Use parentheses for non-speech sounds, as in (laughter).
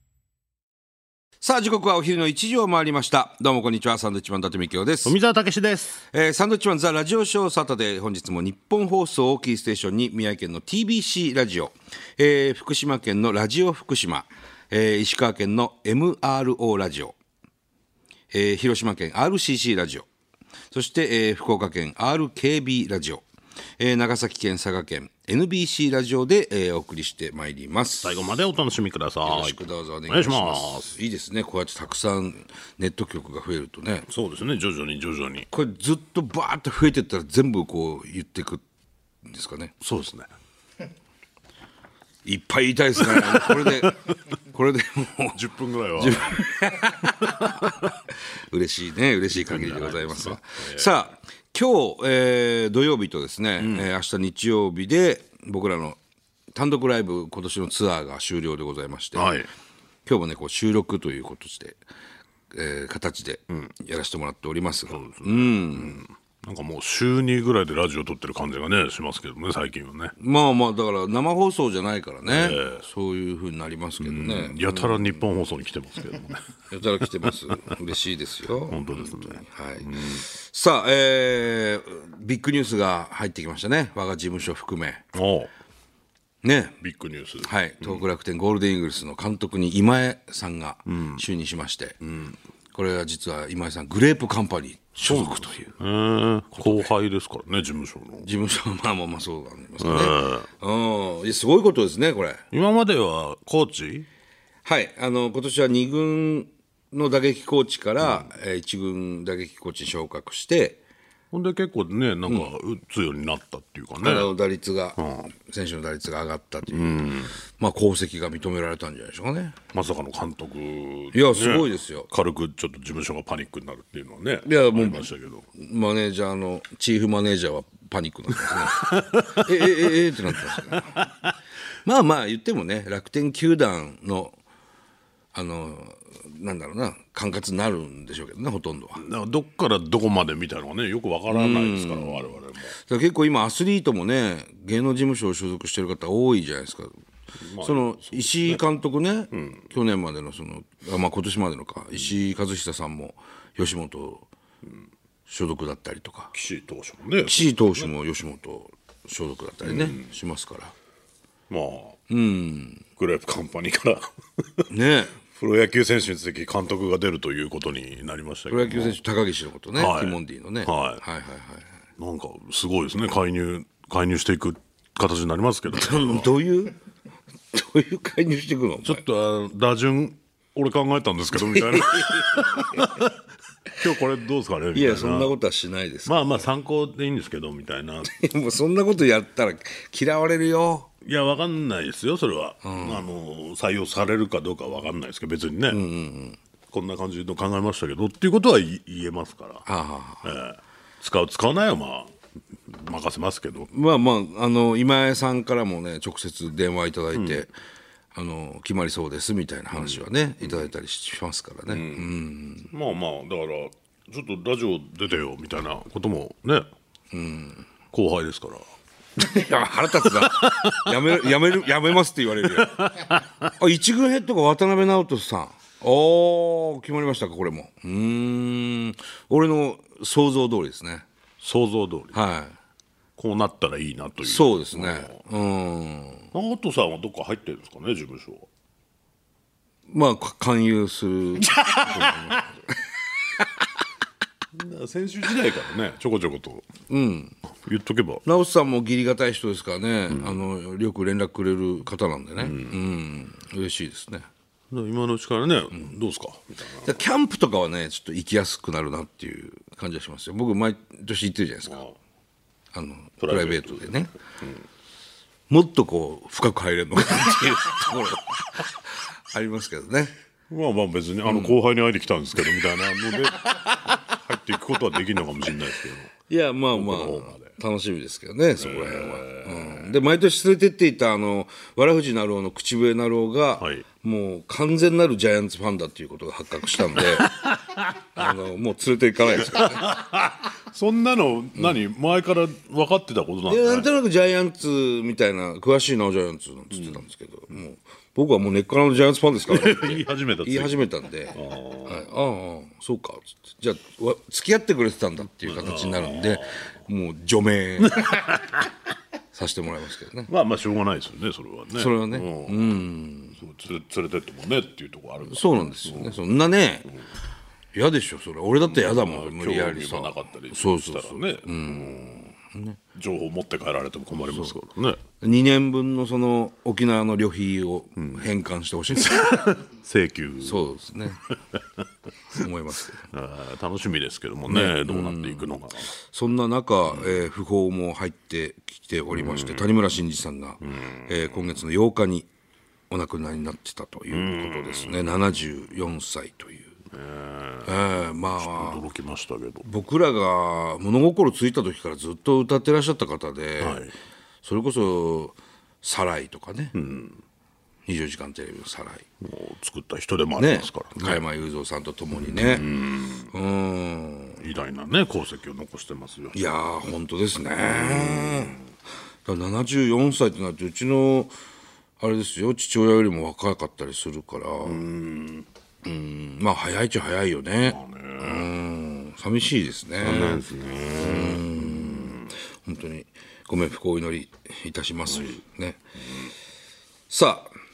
さあ、時刻はお昼の1時を回りました。どうもこんにちは。サンドウィッチマン伊達美京です。富澤たけしです。えーサンドウィッチマンザラジオショーサタデー。本日も日本放送をキーステーションに宮城県の TBC ラジオ、えー福島県のラジオ福島、えー石川県の MRO ラジオ、えー広島県 RCC ラジオ、そして、えー福岡県 RKB ラジオ、えー長崎県佐賀県 NBC ラジオで、えーお送りしてまいります。最後までお楽しみください。よろしくどうぞお願いしお願まいす。いしまいですね。こうやってたくさんネット局が増えるとね。そうですね、徐々に徐々に。これずっとバーッと増えてったら全部こう言ってくんですかね。そうですね。いっぱい言いたいですね。これ (laughs) で、これでも10分ぐらいは。う (laughs) 嬉しいね。嬉しい限りでございますが。さあ、今日、えー土曜日とですね、えー明日日曜日で僕らの単独ライブ今年のツアーが終了でございまして、はい。今日もねこう収録ということで、えー形でやらせてもらっておりますが、なんかもう週2ぐらいでラジオ撮ってる感じがね、しますけどね、最近はね。まあまあだから生放送じゃないからね、そういうふうになりますけどね、やたら日本放送に来てますけどもね。やたら来てます (laughs) 嬉しいですよ本当ですね。はい、さあ、えービッグニュースが入ってきましたね我が事務所含めおうねビッグニュース。はい東北楽天ゴールデンイーグルスの監督に今江さんが就任しまして、これは実は今江さんグレープカンパニー所属というえー後輩ですからね、事務所の。事務所はまあまあまあそうなんですけどね、うんいやすごいことですねこれ今まではコーチはい、あの今年は2軍の打撃コーチから、えー1軍打撃コーチに昇格して、ほんで結構ね、なんか打つようになったっていうかあね。の打率が、選手の打率が上がったという、まあ、功績が認められたんじゃないでしょうかね。まさかの監督。いや、すごいですよ。軽くちょっと事務所がパニックになるっていうのはね。いやもうありましたけど。マネージャーの、チーフマネージャーはパニックになってます (laughs) ね。え、え、え、え、えってなってます (laughs) ね。まあまあ言ってもね、楽天球団の、あの、なんだろうな、管轄になるんでしょうけどね、ほとんどは。だからどっからどこまでみたいなのがねよくわからないですから我々だかもら結構今アスリートもね芸能事務所を所属してる方多いじゃないですか、その石井監督ね去年までのそのあ、まあ、今年までのか石井和久さんも吉本所属だったりとか岸投手もね岸井投手も吉本所属だったりね、しますからまあ、グレープカンパニーから (laughs) ね (laughs) プロ野球選手につき監督が出るということになりましたプけどロ野球選手高岸のことね、はいティモンディのね、はいはいはいはいなんかすごいですね介入介入していく形になりますけど (laughs) ちょどういうどういう介入していくのお前っとあの打順俺考えたんですけどみたい (laughs) な今日これどうですかねみたいいなやそんなことはしないです、まあまあ参考でいいんですけどみたいな (laughs) いもうそんなことやったら嫌われるよやわかんないですよそれは、あの採用されるかどうかわかんないですけど別にね、こんな感じの考えましたけどっていうことは言言えますからはあはあええ使う使わないはまあ任せますけどまあまあ、あの今井さんからもね直接電話いただいて、あの決まりそうですみたいな話はね、いただいたりしますからね、うんまあまあだからちょっとラジオ出てよみたいなこともね、後輩ですからいや腹立つなやめやめるやめますって言われるよあ一軍ヘッドが渡辺直人さんおー決まりましたかこれもうーん俺の想像通りですね想像通りはこうなったらいいなといういそうですねうん直人さんはどっか入ってるんですかね事務所まあか勧誘する先週時代からねちょこちょこと、言っとけば直人さんも義理がたい人ですからね、あのよく連絡くれる方なんでね、うん嬉しいですね今のうちからね、どうですかみたいなだからキャンプとかはねちょっと行きやすくなるなっていう感じがしますよ僕毎年行ってるじゃないですかあのププラライイベベートでね、もっとこう深く入れるのかなっていうと (laughs) ころありますけどねまあまあ別にあの後輩に会いに来たんですけど、みたいな (laughs) ので入っていくことはできるのかもしれないですけどいやまあまあ楽しみですけどねそこら辺は、うんで毎年連れてっていたあのわらふじなるおの口笛なるおが、はいもう完全なるジャイアンツフ (laughs) ァンだっていうことが発覚したんであのもう連れて行かないですからねそんなの何、前から分かってたことなんいやだ、なんね、となくジャイアンツみたいな詳しいなジャイアンツなんつってたんですけど、もう僕はもう根っからのジャイアンツファンですから、ね、言い始めたって言い始めたんで「はい、ああそうか」つってじゃあわ付き合ってくれてたんだっていう形になるんでもう除名させてもらいますけどねまあまあしょうがないですよねそれはねそれはねうん、そうつれ連れてってもねっていうところあるんだそうなんですよねそんなね嫌でしょそれ俺だって嫌だもん、無興理やり味さもなかったりしたそうそうらそうねうん情報持って帰られても困りますからね2年分のその沖縄の旅費を返還してほしいん (laughs) ですよ、請求そうですね思いますけどあー楽しみですけどもねどうなっていくのか、そんな中、えー訃報も入ってきておりまして、谷村新司さんが、えー今月の8日にお亡くなりになってたということですね、74歳という、えーまあ、驚きましたけど僕らが物心ついた時からずっと歌ってらっしゃった方で、はいそれこそ「サライ」とかね、24時間テレビの「サライ」もう作った人でもありねますからね加山雄三さんと共にね。うん偉大なね功績を残してますよいやー、本当ですね。だから74歳ってなって、うちの、あれですよ、父親よりも若かったりするから、うん、まあ、早いっちゃ早いよね。うん、寂しいですね。うん本当に、ご冥福をお祈りいたします。ね。さあ、